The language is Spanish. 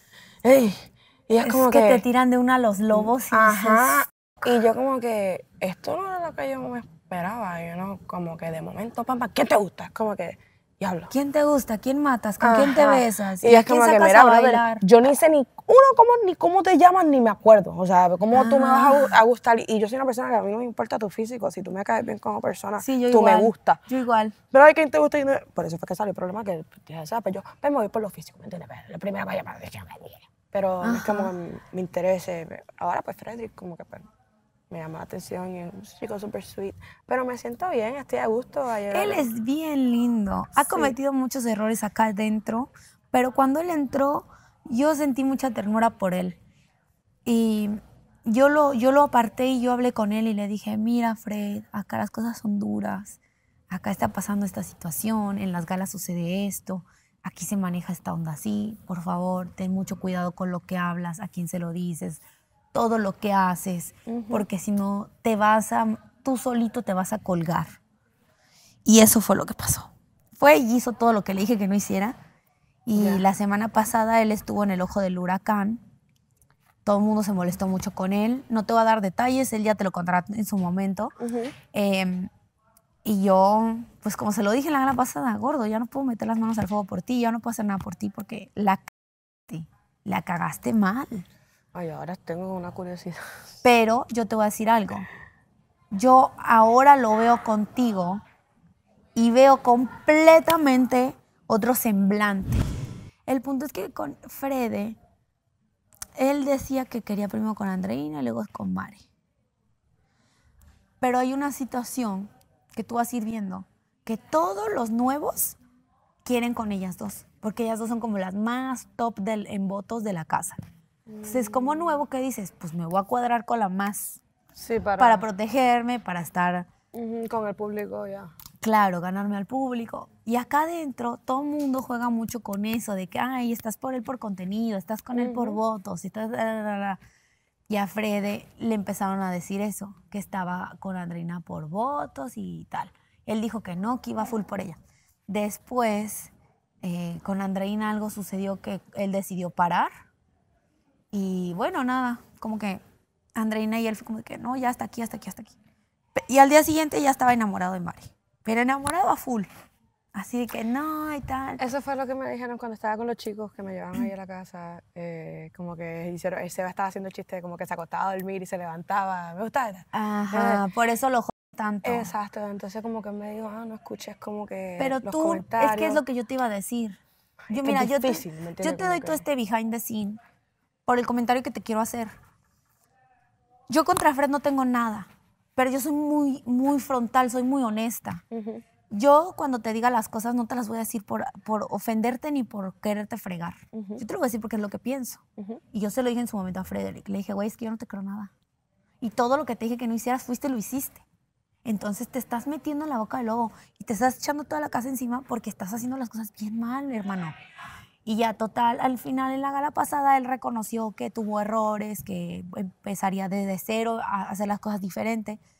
Ey. Y es, como que, te tiran de una a los lobos y Ajá. Y yo como que, esto no era lo que yo me esperaba. Yo no, como que de momento, pampa, ¿qué te gusta? Es como que, diablo. ¿Quién te gusta? ¿Quién matas? ¿Con quién te besas? Y, es como que, mira, brother, yo ni sé ni uno cómo, ni cómo te llamas ni me acuerdo. O sea, cómo tú me vas a, gustar. Y yo soy una persona que a mí no me importa tu físico. Si tú me caes bien como persona, sí, tú me gusta. Yo igual. Pero hay quien te gusta y no. Por eso fue que sale el problema que, ¿sabes? Pues yo me voy por lo físico, ¿me entiendes? La primera vaya para pero es como me interese. Ahora, pues, Frederick, como que pues, me llama la atención y es un chico súper sweet. Pero me siento bien, estoy a gusto. él es bien lindo. Ha cometido muchos errores acá adentro, pero cuando él entró, yo sentí mucha ternura por él. Y yo lo, yo lo aparté y yo hablé con él y le dije, mira, Fred, acá las cosas son duras. Acá está pasando esta situación, en las galas sucede esto aquí se maneja esta onda así, por favor, ten mucho cuidado con lo que hablas, a quién se lo dices, todo lo que haces, porque si no te vas a, tú solito te vas a colgar. Y eso fue lo que pasó. Fue y hizo todo lo que le dije que no hiciera. Y la semana pasada él estuvo en el ojo del huracán. Todo el mundo se molestó mucho con él. No te voy a dar detalles, él ya te lo contará en su momento. Y yo, pues como se lo dije en la gala pasada, gordo, ya no puedo meter las manos al fuego por ti, ya no puedo hacer nada por ti porque la cagaste, la cagaste mal. Ay, ahora tengo una curiosidad. Pero yo te voy a decir algo. Yo ahora lo veo contigo y veo completamente otro semblante. El punto es que con Frede, él decía que quería primero con Andreina y luego con Mari. Pero hay una situación que tú vas a ir viendo que todos los nuevos quieren con ellas dos, porque ellas dos son como las más top del, en votos de la casa. Entonces, como nuevo, ¿qué dices? Pues me voy a cuadrar con la más. Sí, para... Para protegerme, para estar... con el público, ya. Claro, ganarme al público. Y acá adentro, todo el mundo juega mucho con eso, de que, ay, estás por él por contenido, estás con él por votos, estás... Y a Frede le empezaron a decir eso, que estaba con Andreina por votos y tal. Él dijo que no, que iba full por ella. Después, eh, con Andreina algo sucedió que él decidió parar. Y bueno, nada, como que Andreina y él fue como que no, ya hasta aquí, hasta aquí, hasta aquí. Y al día siguiente ya estaba enamorado de Mari. Pero enamorado a full. Así de que no y tal. Eso fue lo que me dijeron cuando estaba con los chicos que me llevaban ahí a la casa. Eh, como que hicieron, Seba estaba haciendo chiste, como que se acostaba a dormir y se levantaba. Me gustaba. Ajá, eh, por eso lo tanto. Exacto, entonces como que me dijo, ah, no escuches como que Pero tú, es que es lo que yo te iba a decir. Yo, mira, yo te, yo te doy todo este behind the scene por el comentario que te quiero hacer. Yo contra Fred no tengo nada, pero yo soy muy, muy frontal, soy muy honesta. Yo cuando te diga las cosas no te las voy a decir por, por ofenderte ni por quererte fregar. Yo te lo voy a decir porque es lo que pienso. Y yo se lo dije en su momento a Frederick. Le dije, güey, es que yo no te creo nada. Y todo lo que te dije que no hicieras, fuiste y lo hiciste. Entonces te estás metiendo en la boca del lobo y te estás echando toda la casa encima porque estás haciendo las cosas bien mal, hermano. Y ya total, al final en la gala pasada él reconoció que tuvo errores, que empezaría desde cero a hacer las cosas diferentes.